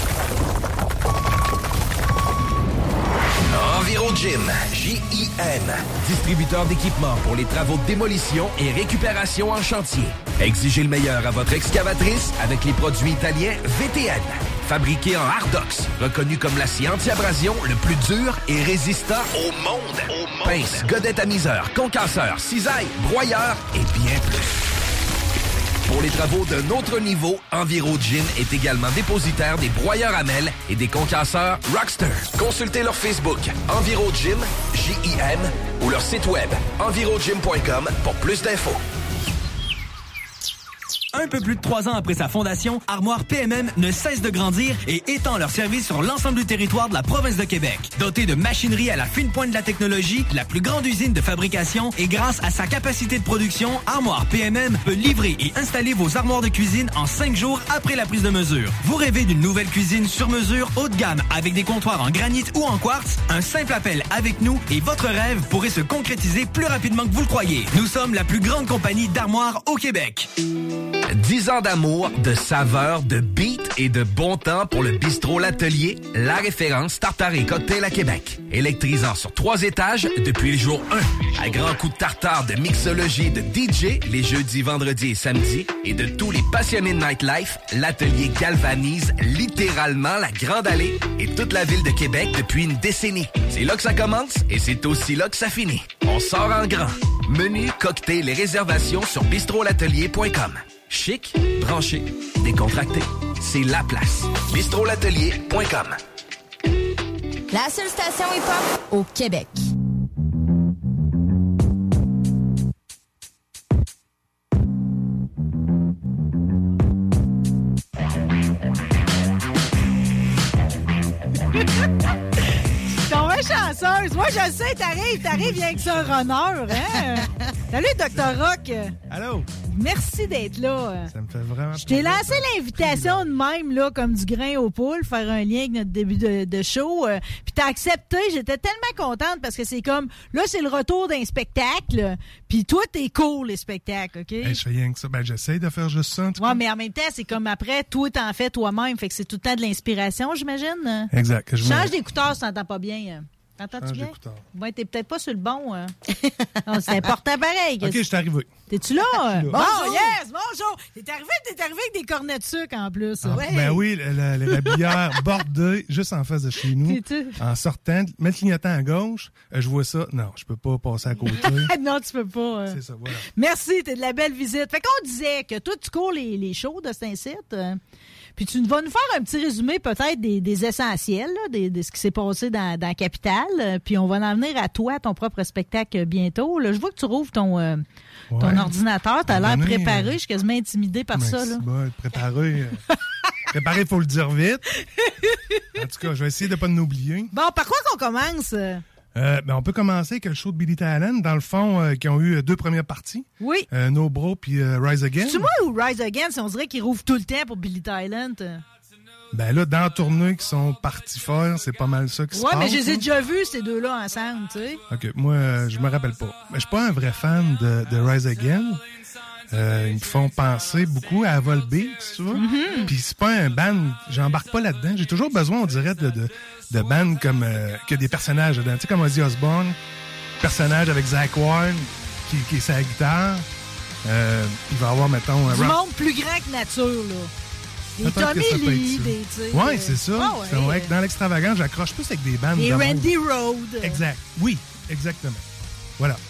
EnviroGym, J-I-M, distributeur d'équipements pour les travaux de démolition et récupération en chantier. Exigez le meilleur à votre excavatrice avec les produits italiens VTN. Fabriqué en Hardox, reconnu comme l'acier anti-abrasion le plus dur et résistant au monde. Pince, godette amiseur, concasseur, cisaille, broyeur et bien plus. Pour les travaux d'un autre niveau, EnviroGym est également dépositaire des broyeurs à mêles et des concasseurs Rockster. Consultez leur Facebook EnviroGym, J-I-M, ou leur site web envirogym.com pour plus d'infos. Un peu plus de trois ans après sa fondation, Armoire PMM ne cesse de grandir et étend leur service sur l'ensemble du territoire de la province de Québec. Dotée de machinerie à la fine pointe de la technologie, la plus grande usine de fabrication et grâce à sa capacité de production, Armoire PMM peut livrer et installer vos armoires de cuisine en cinq jours après la prise de mesure. Vous rêvez d'une nouvelle cuisine sur mesure haut de gamme avec des comptoirs en granit ou en quartz? Un simple appel avec nous et votre rêve pourrait se concrétiser plus rapidement que vous le croyez. Nous sommes la plus grande compagnie d'armoires au Québec. 10 ans d'amour, de saveur, de beat et de bon temps pour le bistrot L'Atelier, la référence tartare et cocktail à Québec. Électrisant sur trois étages depuis le jour 1. À grands coups de tartare, de mixologie, de DJ, les jeudis, vendredis et samedis, et de tous les passionnés de nightlife, L'Atelier galvanise littéralement la Grande Allée et toute la ville de Québec depuis une décennie. C'est là que ça commence et c'est aussi là que ça finit. On sort en grand. Menu, cocktail et réservations sur bistrolatelier.com. Chic, branché, décontracté. C'est la place. bistrolatelier.com. La seule station hip-hop au Québec. Chanceuse. Moi, je sais, t'arrives, t'arrives bien que ça, runner, hein? Salut, Dr. Rock. Allô? Merci d'être là. Ça me fait vraiment Je t'ai lancé l'invitation de même, là, comme du grain au poule, faire un lien avec notre début de, de show. euh, Puis t'as accepté. J'étais tellement contente parce que c'est comme, là, c'est le retour d'un spectacle. Puis toi, t'es cool, les spectacles, OK? Hey, je fais rien que ça. Ben, j'essaie de faire juste ça, en tout Ouais, cas. mais en même temps, c'est comme après, toi, t'en fais toi-même. Fait que c'est tout le temps de l'inspiration, j'imagine. Exact, je me- Change d'écouteur si t'entends pas bien. Euh. T'entends-tu bien? Ouais, t'es peut-être pas sur le bon. euh. Non, c'est important pareil. OK, je suis arrivé. T'es-tu là? Là. Bon, Bonjour. yes, bonjour. T'es arrivé, t'es arrivé avec des cornets de sucre en plus. Ah, Ouais. Ben oui, la, la, la bière bordée, juste en face de chez nous. En sortant, mettre le clignotant à gauche, euh, je vois ça. Non, je peux pas passer à côté. non, tu peux pas. euh. C'est ça, voilà. Merci, t'es de la belle visite. Fait qu'on disait que toi, tu cours les, les shows de Saint-Cyte. Euh, Puis tu vas nous faire un petit résumé peut-être des, des essentiels, là, des- de ce qui s'est passé dans, dans la capitale. Euh, Puis on va en venir à toi, ton propre spectacle bientôt. Là, je vois que tu rouvres ton, euh, ton ordinateur. Tu as l'air préparé. euh, Je suis quasiment intimidé par ça. Là. bon, préparé. euh, préparé, il faut le dire vite. En tout cas, je vais essayer de ne pas nous oublier. Bon, par quoi qu'on commence? Euh? Ben, on peut commencer avec le show de Billy Talent, dans le fond, euh, qui ont eu euh, deux premières parties. Oui. Euh, no Bro puis Rise Again. C'est moi ou Rise Against? On dirait qu'il rouvre tout le temps pour Billy Talent? Ben là, dans la tournée qu'ils sont partis faire, c'est pas mal ça qui se Ouais, mais je les ai là. déjà vus, ces deux-là, ensemble, tu sais. OK, moi, je me rappelle pas. Mais je suis pas un vrai fan de, de Rise Again. Euh, ils me font penser beaucoup à Volbeat, tu vois. Mm-hmm. Puis c'est pas un band, j'embarque pas là-dedans. J'ai toujours besoin, on dirait, de, de, de bands comme, euh, que des personnages dedans. Tu sais, comme Ozzy Osbourne, personnage avec Zach Ward, qui, qui est sa guitare. Euh, il va avoir, mettons, un Du rock- monde plus grand que nature, là. Des Tommy Lee, des. Ouais, euh, c'est ça. ah ouais, c'est vrai que dans l'extravagance, j'accroche plus avec des bandes. Des. Randy Road. Exact. Oui, exactement. Voilà.